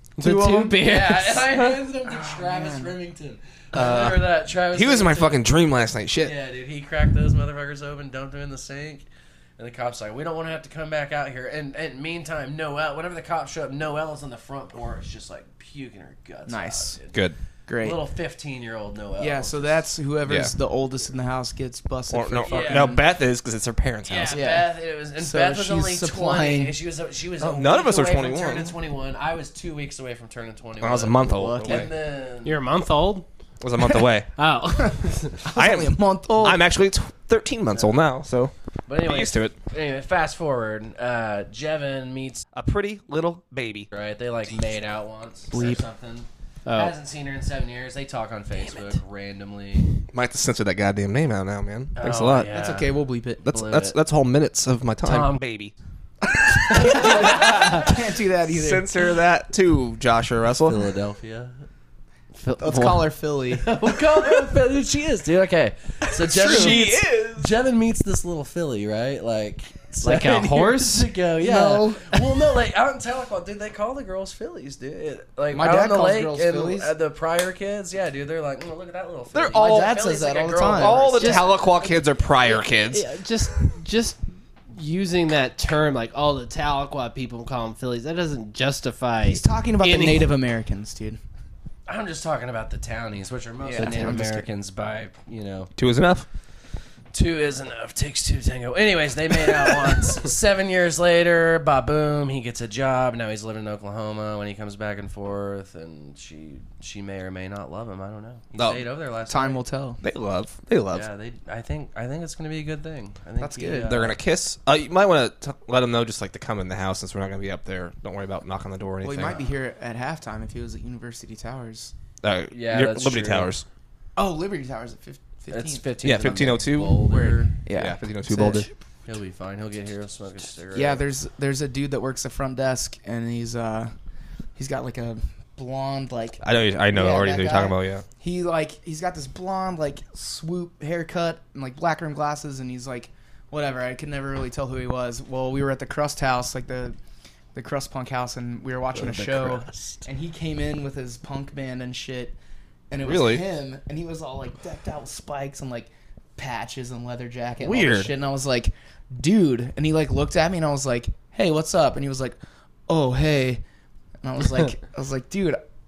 the of two them? beers? Yeah, and I handed him to Travis Remington. I remember that Travis. He was in my Remington- fucking dream last night. Shit. Yeah, dude, he cracked those motherfuckers open, dumped them in the sink, and the cops like, we don't want to have to come back out here. And and meantime, Noelle, whenever the cops show up, Noelle's on the front porch, just like puking her guts. Nice. out, dude. Good. great? Little fifteen-year-old Noelle. yeah, so that's whoever's Yeah. the oldest in the house gets busted Or, for no, fucking. no, Beth is because it's her parents' Yeah, house. Yeah. Beth. It was, and So Beth was she's only supplying- twenty. and She was she was. Oh, a none of week us are away from 21. Turning twenty-one. I was two weeks away from turning twenty-one. When I was a month old. Lucky. away. And then You're a month old. I was a month away. Oh, I Only a am. month old. I'm actually t- 13 months old now, so But get anyway, used to it. anyway, fast forward. Uh, Jevin meets A pretty little baby. right. They like made out once Bleep. or something. Oh. Hasn't seen her in seven years. They talk on Facebook randomly. Might have to censor that goddamn name out now, man. Thanks a Oh, lot. yeah. That's okay. We'll bleep it. That's Blew that's it. that's whole minutes of my time. Tom. baby. Can't do that either. Censor that too, Joshua Russell. Philadelphia. Let's call her Philly. We'll call her Philly. She is, dude. Okay. So Jevin, She meets, is. Jevin meets this little Philly, right? Like Like a seven horse? years ago. Yeah. No. Well, no. Like out in Tahlequah, dude, they call the girls Phillies, dude. Like My out dad on the calls lake girls and Phillies. uh, the prior kids, yeah, dude. They're like, "Mm, look at that little. They're Philly." all- My dad says Philly's that like a all the girl time. horse. All the Tahlequah kids are prior kids. yeah, just just using that term like all the Tahlequah people call them Phillies. That doesn't justify. He's talking about Any- the Native Americans, dude. I'm just talking about the townies, which are mostly Yeah, Native I'm just kidding. Americans by, you know, Two is enough. two is enough, takes two tango. Anyways, they made out once. Seven years later, ba boom, he gets a job. Now he's living in Oklahoma when he comes back and forth, and she she may or may not love him. I don't know. He No. stayed over there last Time night. will tell. They love. They love. Yeah, they. I think. I think it's gonna be a good thing. I think That's he, good. uh, They're gonna kiss. Uh, you might want to let them know just like to come in the house since we're not gonna be up there. Don't worry about knocking on the door or Well, anything. he might be here at halftime if he was at University Towers. Uh, Yeah, your- that's Liberty true. Towers. Oh, Liberty Towers at fif- 15. It's fifteen. Yeah, fifteen oh two. Boulder. Yeah, fifteen oh two Boulder. He'll be fine. He'll get here. Smoke a cigarette. Yeah, there's there's a dude that works the front desk, and he's uh he's got like a blonde like I know. I know Yeah, already that who you're talking guy. about. Yeah. he like he's got this blonde like swoop haircut and like black rim glasses and he's like whatever i could never really tell who he was well we were at the crust house like the the crust punk house and we were watching a show and he came in with his punk band and shit and it Really? was him and he was all like decked out with spikes and like patches and leather jacket and all this Weird. shit and i was like dude and he like looked at me and i was like hey what's up and he was like oh hey and I was like, I was like, dude,